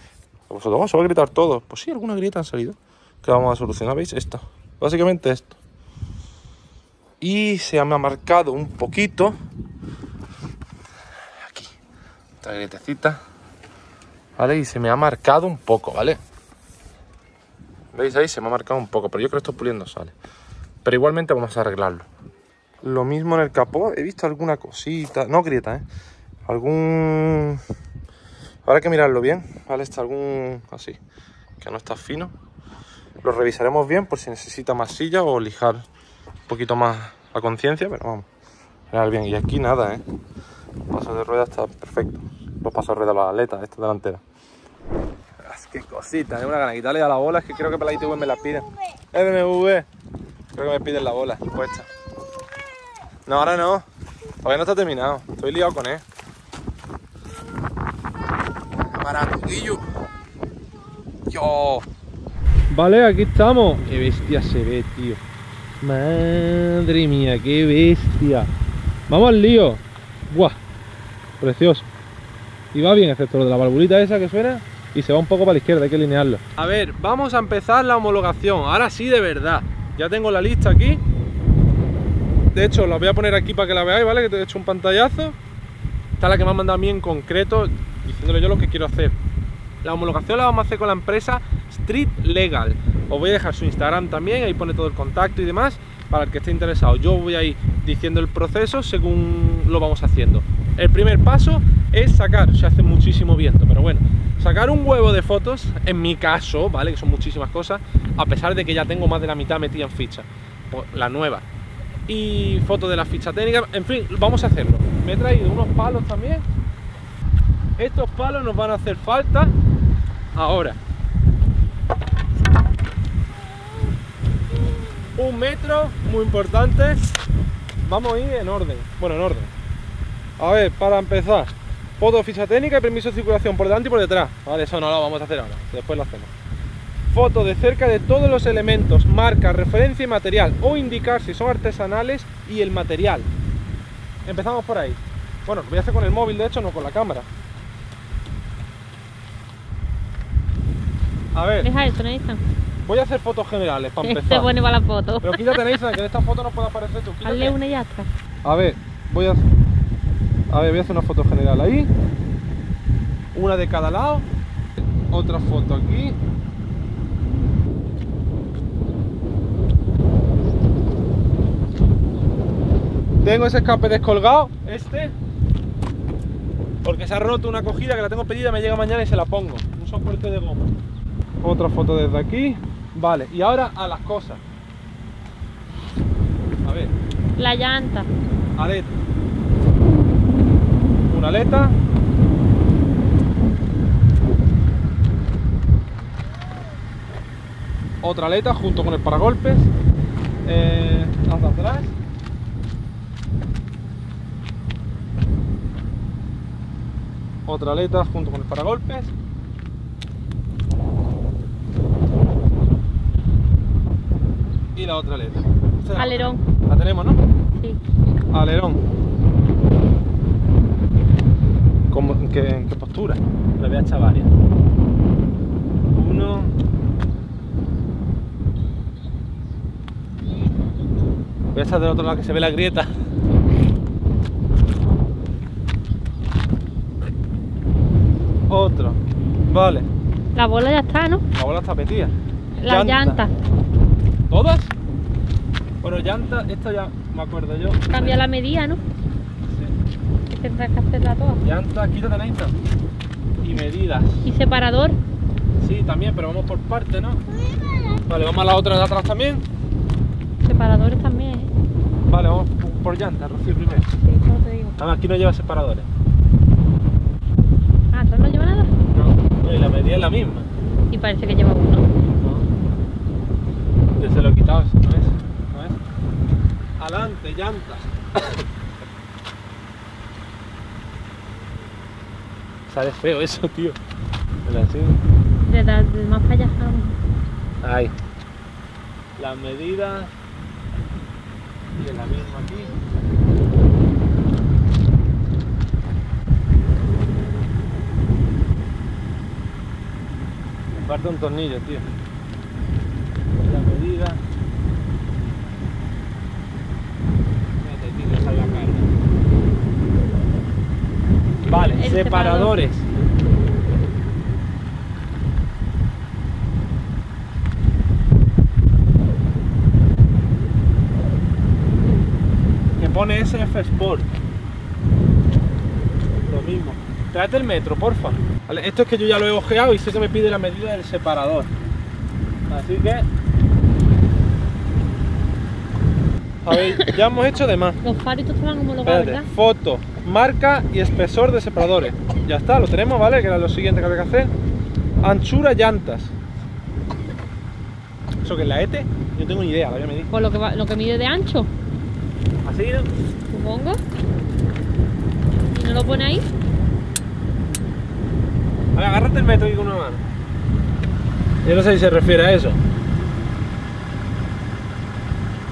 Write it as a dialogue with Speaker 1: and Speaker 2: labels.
Speaker 1: Vosotros, vamos, a gritar todo. Pues sí, alguna grieta han salido. Que vamos a solucionar, ¿veis? Esto. Básicamente esto. Y se me ha marcado un poquito. Aquí. Otra grietecita. ¿Vale? Y se me ha marcado un poco, ¿vale? ¿Veis ahí? Se me ha marcado un poco, pero yo creo que esto puliendo sale. Pero igualmente vamos a arreglarlo. Lo mismo en el capó. He visto alguna cosita. No grieta, ¿eh? Algún... Habrá que mirarlo bien, ¿vale? Está algún... así. Que no está fino. Lo revisaremos bien por si necesita más silla o lijar un poquito más la conciencia, pero vamos. Mirar bien. Y aquí nada, ¿eh? El paso de rueda está perfecto. Los pasos de rueda, la aleta, esta delantera. Qué cosita, tengo una gana de quitarle a la bola, es que creo que para la ITV me la piden. BMW. Creo que me piden la bola puesta. No, ahora no. Todavía no está terminado. Estoy liado con él. Barato, Yo. Vale, aquí estamos. Qué bestia se ve, tío. Madre mía, qué bestia. Vamos al lío. Buah. Precioso. Y va bien, excepto lo de la valvulita esa que suena. Y se va un poco para la izquierda, hay que alinearlo. A ver, vamos a empezar la homologación. Ahora sí, de verdad. Ya tengo la lista aquí. De hecho, la voy a poner aquí para que la veáis, ¿vale? Que te he hecho un pantallazo. Está la que me ha mandado a mí en concreto, diciéndole yo lo que quiero hacer. La homologación la vamos a hacer con la empresa Street Legal. Os voy a dejar su Instagram también, ahí pone todo el contacto y demás, para el que esté interesado. Yo voy a ir diciendo el proceso según lo vamos haciendo. El primer paso es sacar, se hace muchísimo viento, pero bueno, sacar un huevo de fotos, en mi caso, ¿vale? Que son muchísimas cosas, a pesar de que ya tengo más de la mitad metida en ficha, pues, la nueva. Y fotos de la ficha técnica, en fin, vamos a hacerlo. Me he traído unos palos también. Estos palos nos van a hacer falta ahora. Un metro, muy importante. Vamos a ir en orden. Bueno, en orden. A ver, para empezar, foto ficha técnica y permiso de circulación por delante y por detrás. Vale, eso no lo vamos a hacer ahora, después lo hacemos. Foto de cerca de todos los elementos, marca, referencia y material, o indicar si son artesanales y el material. Empezamos por ahí. Bueno, lo voy a hacer con el móvil, de hecho, no con la cámara. A ver.
Speaker 2: Deja esto, Nathan.
Speaker 1: Voy a hacer fotos generales para
Speaker 2: Este
Speaker 1: empezar.
Speaker 2: pone para la foto.
Speaker 1: Pero quítate, Nathan, que en esta foto no puede aparecer tú. Quítate.
Speaker 2: Hazle una y.
Speaker 1: A ver, voy a a ver, voy a hacer una foto general ahí. Una de cada lado. Otra foto aquí. Tengo ese escape descolgado, este, porque se ha roto una cogida que la tengo pedida, me llega mañana y se la pongo. Un soporte de goma. Otra foto desde aquí. Vale, y ahora a las cosas. A ver,
Speaker 2: La llanta.
Speaker 1: Aleta. Una aleta. Otra aleta junto con el paragolpes. Eh, hacia atrás. Otra aleta junto con el paragolpes. Y la otra aleta.
Speaker 2: Alerón.
Speaker 1: La tenemos, ¿no?
Speaker 2: Sí.
Speaker 1: Alerón. ¿Cómo- en, qué, en qué postura? Le voy a echar varias. Uno. Voy a echar del otro lado que se ve la grieta. Otro. Vale.
Speaker 2: La bola ya está, ¿no?
Speaker 1: La bola está metida.
Speaker 2: La llanta.
Speaker 1: ¿Todas? Bueno, llanta, esta ya me acuerdo yo.
Speaker 2: Cambia la medida, ¿no? Tendrás que hacerla toda.
Speaker 1: Llanta, quítate Nathan. Y medidas.
Speaker 2: Y separador.
Speaker 1: Sí, también, pero vamos por partes, ¿no? Vale, vamos a la otra de atrás también.
Speaker 2: Separadores también, ¿eh?
Speaker 1: Vale, vamos por- por llanta, Rocío primero.
Speaker 2: Sí, como te digo.
Speaker 1: Ah, aquí no lleva separadores.
Speaker 2: Ah, ¿tú no lleva nada?
Speaker 1: No, no, y la medida es la misma.
Speaker 2: Y parece que lleva uno.
Speaker 1: No. Yo se lo he quitado, ¿no es? ¿No es? Adelante, llantas. Sale feo eso, tío. Así.
Speaker 2: De, de, de más para allá.
Speaker 1: Ahí. Las medidas. Y es la misma aquí. Me falta un tornillo, tío. La medida. Mete, tío, que salga carga. Vale,
Speaker 2: El
Speaker 1: separadores. que pone SF Sport. Lo mismo. Tráete el metro, porfa. Vale, esto es que yo ya lo he ojeado y sé que me pide la medida del separador. Así que. A ver, ya hemos hecho de más.
Speaker 2: Los faritos te van homologados,
Speaker 1: Espérate,
Speaker 2: ¿verdad?
Speaker 1: foto, marca y espesor de separadores. Ya está, lo tenemos, ¿vale? Que era lo siguiente que había que hacer. Anchura llantas. ¿Eso que es la ETE? Yo no tengo ni idea, la voy a medir.
Speaker 2: Por lo que, va- lo que mide de ancho,
Speaker 1: Así, ¿no?
Speaker 2: supongo. ¿Y no lo pone ahí?
Speaker 1: A ver, agárrate el metro aquí con una mano. Yo no sé si se refiere a eso.